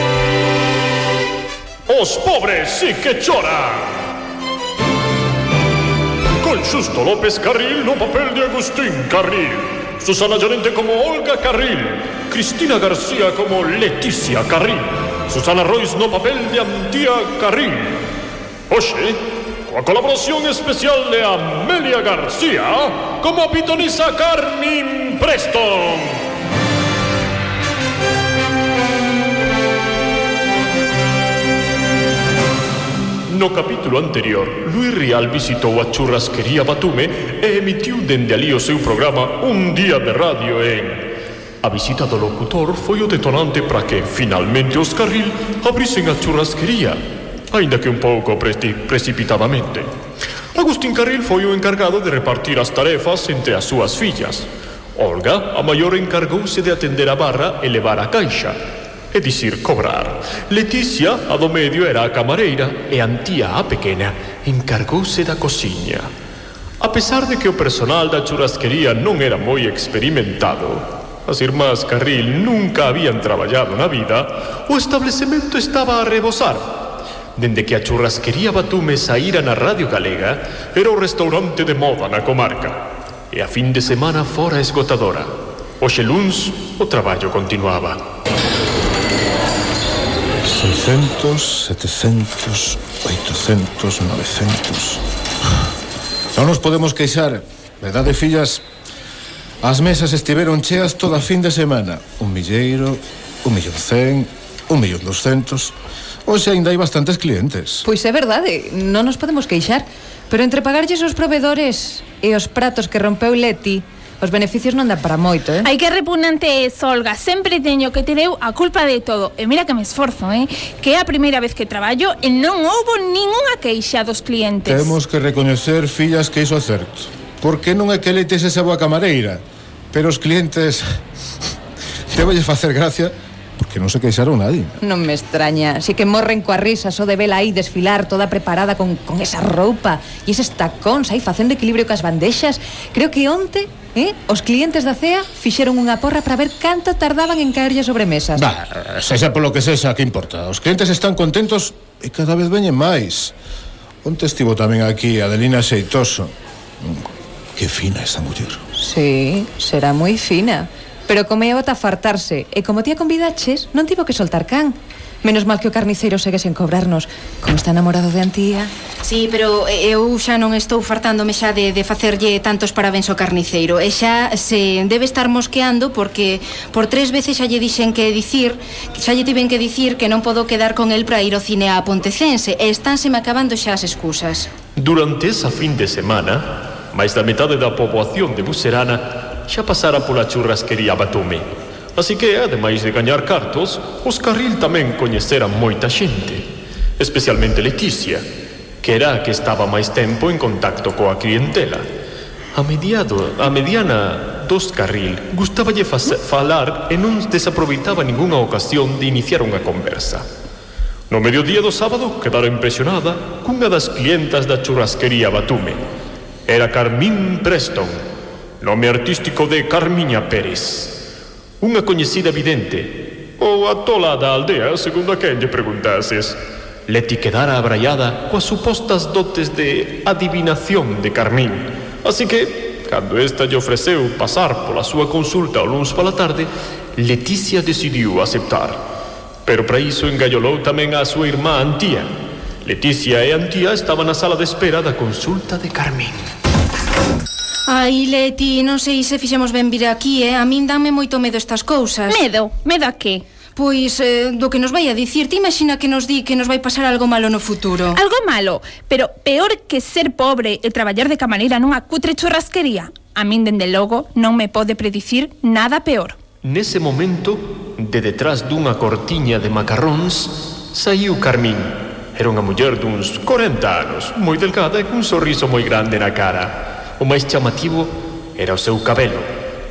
Os pobres sí que choran. Con Xusto López Carril no papel de Agustín Carril. Susana Llorente como Olga Carril. Cristina García como Leticia Carril. Susana Royce no papel de Antía Carril. Oxe, coa colaboración especial de Amelia García como pitonisa Carmen Preston. No capítulo anterior, Luis Rial visitou a churrasquería Batume e emitiu dende ali o seu programa Un día de radio en... A visita do locutor foi o detonante para que, finalmente, os carril abrisen a churrasquería, aínda que un pouco precipitadamente. Agustín Carril foi o encargado de repartir as tarefas entre as súas fillas. Olga, a maior encargouse de atender a barra e levar a caixa, é dicir, cobrar. Leticia, a do medio, era a camareira e Antía, a pequena, encargouse da cociña. A pesar de que o personal da churrasquería non era moi experimentado, as irmás Carril nunca habían traballado na vida, o establecemento estaba a rebosar. Dende que a churrasquería Batume saíra na Radio Galega, era o restaurante de moda na comarca e a fin de semana fora esgotadora. Oxe luns o traballo continuaba. 600, 700, 800, 900... Non nos podemos queixar, verdade, fillas? As mesas estiveron cheas toda a fin de semana. Un milleiro, un millón cen, un millón doscentos... Oxe, ainda hai bastantes clientes. Pois é verdade, non nos podemos queixar. Pero entre pagarlles os provedores e os pratos que rompeu Leti, os beneficios non dan para moito, eh? Ai, que repugnante é, Solga. Sempre teño que te deu a culpa de todo. E mira que me esforzo, eh? Que é a primeira vez que traballo e non houbo ninguna queixa dos clientes. Temos que recoñecer, fillas, que iso é certo. Porque non é que Leti esa boa camareira, pero os clientes... Debelles facer gracia porque non se queixaron nadie. Non me extraña, si que morren coa risa só de vela aí desfilar toda preparada con, con esa roupa e eses tacóns aí facendo equilibrio cas bandexas. Creo que onte Eh? Os clientes da CEA fixeron unha porra para ver canto tardaban en caerlle sobre mesas. Bah, sexa polo que sexa, que importa. Os clientes están contentos e cada vez veñen máis. Onte estivo tamén aquí Adelina Xeitoso. Mm, que fina esa muller. Sí, será moi fina pero comeu ata fartarse, e como tía convidaches, non tivo que soltar can. Menos mal que o carniceiro segue sen cobrarnos. Como está enamorado de Antía? Sí, pero eh, eu xa non estou fartándome xa de, de facerlle tantos parabéns ao carniceiro. E xa se debe estar mosqueando porque por tres veces xa lle dixen que dicir Xa lle tiven que dicir que non podo quedar con el para ir ao cine a Pontecense. E están se me acabando xa as excusas. Durante esa fin de semana, máis da metade da poboación de Buserana xa pasaran pola churrasquería Batume. Así que, ademais de gañar cartos, os Carril tamén coñeceran moita xente, especialmente Leticia, que era a que estaba máis tempo en contacto coa clientela. A mediado, a mediana dos Carril, gustaballe falar e non desaproveitaba ningunha ocasión de iniciar unha conversa. No mediodía do sábado quedara impresionada cunha das clientas da churrasquería Batume. Era Carmín Preston, Nome artístico de Carmiña Pérez. Unha coñecida vidente, ou a tola da aldea, segundo a quen lle preguntases. Leti quedara abraiada coas supostas dotes de adivinación de Carmín. Así que, cando esta lle ofreceu pasar pola súa consulta o luns pola tarde, Leticia decidiu aceptar. Pero para iso engallolou tamén a súa irmá Antía. Leticia e Antía estaban na sala de espera da consulta de Carmín. Ai, Leti, non sei se fixemos ben vir aquí, eh? A min dame moito medo estas cousas. Medo? Medo a que? Pois, eh, do que nos vai a dicir, te imagina que nos di que nos vai pasar algo malo no futuro. Algo malo, pero peor que ser pobre e traballar de camareira nunha cutre churrasquería. A min, dende logo, non me pode predicir nada peor. Nese momento, de detrás dunha cortiña de macarróns, saiu Carmín. Era unha muller duns 40 anos, moi delgada e cun sorriso moi grande na cara. O máis chamativo era o seu cabelo,